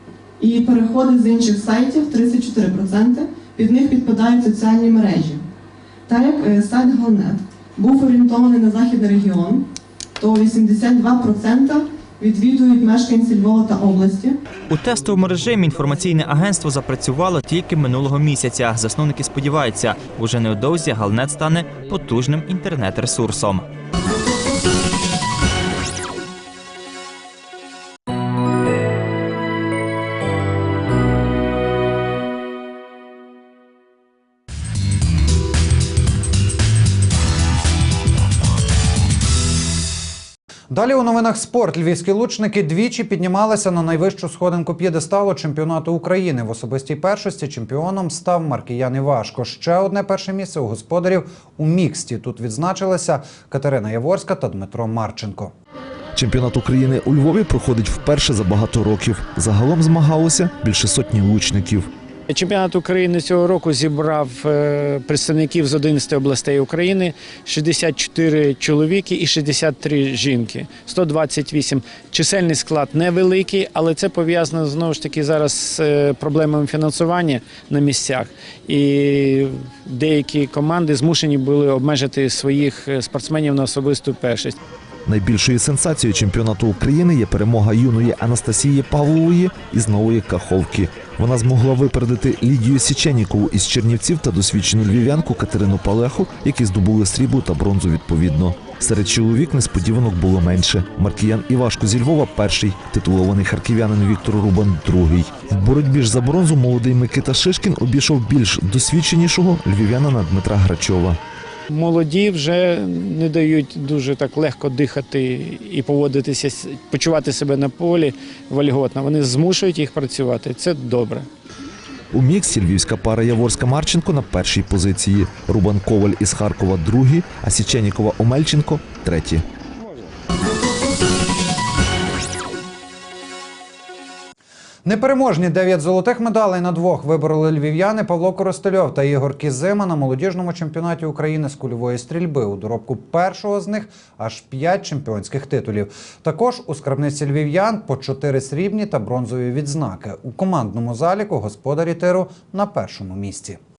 І переходи з інших сайтів 34%. Під них підпадають соціальні мережі. Так як е, сайт Галнет був орієнтований на західний регіон, то 82% відвідують мешканці Львова та області. У тестовому режимі інформаційне агентство запрацювало тільки минулого місяця. Засновники сподіваються, уже невдовзі Галнет стане потужним інтернет-ресурсом. Далі у новинах спорт львівські лучники двічі піднімалися на найвищу сходинку п'єдесталу чемпіонату України. В особистій першості чемпіоном став Маркіян Івашко. Ще одне перше місце у господарів у міксті. Тут відзначилися Катерина Яворська та Дмитро Марченко. Чемпіонат України у Львові проходить вперше за багато років. Загалом змагалося більше сотні лучників. Чемпіонат України цього року зібрав е, представників з 11 областей України, 64 чоловіки і 63 жінки, 128. Чисельний склад невеликий, але це пов'язано знову ж таки зараз з е, проблемами фінансування на місцях. І деякі команди змушені були обмежити своїх е, спортсменів на особисту першість. Найбільшою сенсацією чемпіонату України є перемога юної Анастасії Павлової із нової Каховки. Вона змогла випередити Лідію Січенікову із Чернівців та досвідчену львів'янку Катерину Палеху, які здобули срібло та бронзу відповідно. Серед чоловік несподіванок було менше. Маркіян Івашко зі Львова перший, титулований харків'янин Віктор Рубан другий. В боротьбі ж за бронзу молодий Микита Шишкін обійшов більш досвідченішого львів'янина Дмитра Грачова. Молоді вже не дають дуже так легко дихати і поводитися, почувати себе на полі вольготно. Вони змушують їх працювати. Це добре. У міксі львівська пара Яворська Марченко на першій позиції. Рубан Коваль із Харкова другі, а Січенікова Омельченко треті. Непереможні дев'ять золотих медалей на двох вибороли львів'яни Павло Коростельов та Ігор Кізима на молодіжному чемпіонаті України з кульової стрільби. У доробку першого з них аж п'ять чемпіонських титулів. Також у скарбниці львів'ян по чотири срібні та бронзові відзнаки. У командному заліку господарі тиру на першому місці.